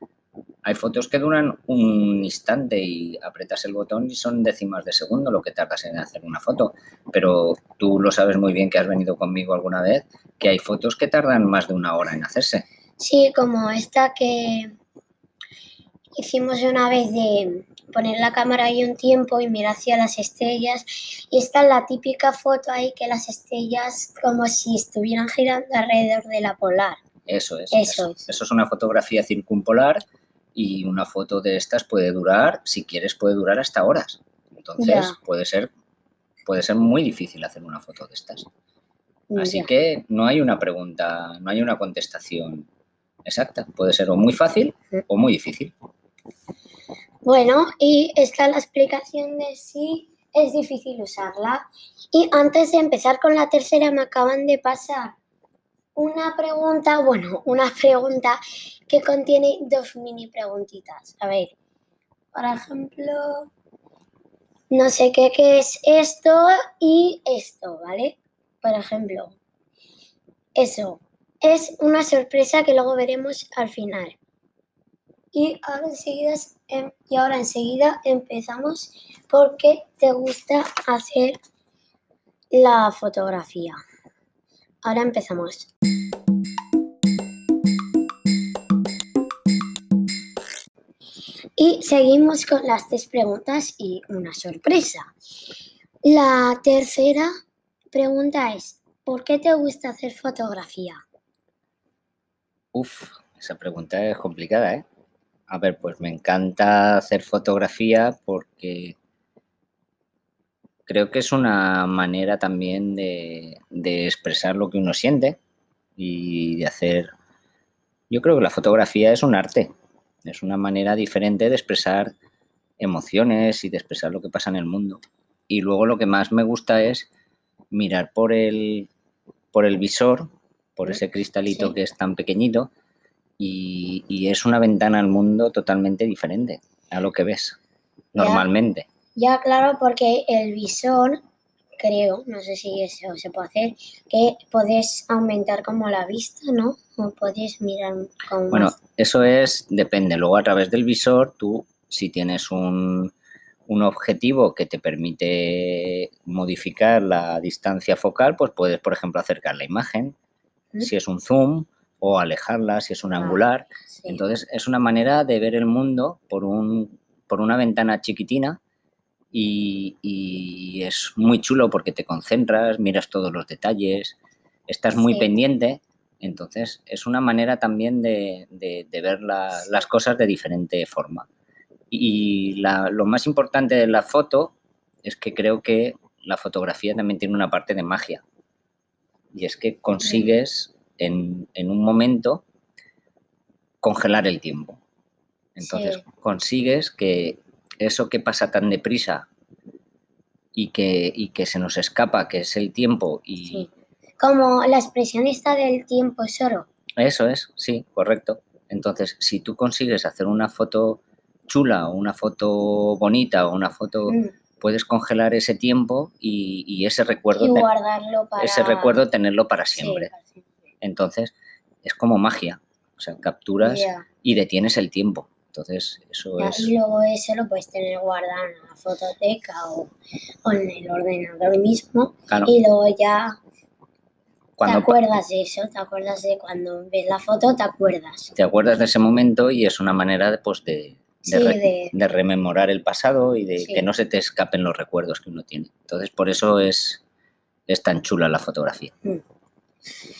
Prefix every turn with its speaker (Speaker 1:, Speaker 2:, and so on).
Speaker 1: hay fotos que duran un instante y apretas el botón y son décimas de segundo lo que tardas en hacer una foto. Pero tú lo sabes muy bien que has venido conmigo alguna vez, que hay fotos que tardan más de una hora en hacerse.
Speaker 2: Sí, como esta que hicimos una vez de poner la cámara ahí un tiempo y mirar hacia las estrellas. Y está la típica foto ahí que las estrellas como si estuvieran girando alrededor de la polar.
Speaker 1: Eso es. Eso, es. Eso es una fotografía circumpolar y una foto de estas puede durar, si quieres, puede durar hasta horas. Entonces puede ser puede ser muy difícil hacer una foto de estas. Así que no hay una pregunta, no hay una contestación exacta. Puede ser o muy fácil o muy difícil.
Speaker 2: Bueno, y está la explicación de si es difícil usarla. Y antes de empezar con la tercera me acaban de pasar una pregunta, bueno, una pregunta que contiene dos mini preguntitas. A ver, por ejemplo, no sé qué, qué es esto y esto, ¿vale? Por ejemplo, eso es una sorpresa que luego veremos al final. Y ahora enseguida, em, y ahora enseguida empezamos porque te gusta hacer la fotografía. Ahora empezamos. Y seguimos con las tres preguntas y una sorpresa. La tercera pregunta es, ¿por qué te gusta hacer fotografía?
Speaker 1: Uf, esa pregunta es complicada, ¿eh? A ver, pues me encanta hacer fotografía porque creo que es una manera también de, de, expresar lo que uno siente y de hacer... Yo creo que la fotografía es un arte, es una manera diferente de expresar emociones y de expresar lo que pasa en el mundo. Y luego lo que más me gusta es mirar por el, por el visor, por ese cristalito que es tan pequeñito, y, es una ventana al mundo totalmente diferente a lo que ves normalmente.
Speaker 2: Ya, claro, porque el visor, creo, no sé si eso se puede hacer, que puedes aumentar como la vista, ¿no? O puedes mirar con
Speaker 1: Bueno, eso es, depende. Luego a través del visor, tú, si tienes un, un objetivo que te permite modificar la distancia focal, pues puedes, por ejemplo, acercar la imagen, si es un zoom, o alejarla, si es un ah, angular. Entonces, es una manera de ver el mundo por, un, por una ventana chiquitina y, y, es muy chulo porque te concentras, miras todos los detalles, estás muy pendiente Entonces, es una manera también de, ver las cosas de diferente forma. Y lo más importante de la foto es que creo que la fotografía también tiene una parte de magia. Y es que consigues en, un momento congelar el tiempo. Entonces consigues que eso que pasa tan deprisa y que, y que se nos escapa, que es el tiempo y...
Speaker 2: Como la expresión esta del tiempo es oro.
Speaker 1: Eso es, sí, correcto. Entonces, si tú consigues hacer una foto chula o una foto bonita o una foto... Mm. Puedes congelar ese tiempo y, ese recuerdo...
Speaker 2: guardarlo para...
Speaker 1: Ese recuerdo tenerlo para siempre. Entonces, es como magia. O sea, capturas y detienes el tiempo. Entonces, eso es...
Speaker 2: Y luego eso lo puedes tener guardado en la fototeca o, en el ordenador mismo. Y luego ya te acuerdas de eso, te acuerdas de cuando ves la foto, te acuerdas.
Speaker 1: Te acuerdas de ese momento y es una manera pues, de, de, rememorar el pasado y de que no se te escapen los recuerdos que uno tiene. Entonces, por eso es, es tan chula la fotografía. Mm.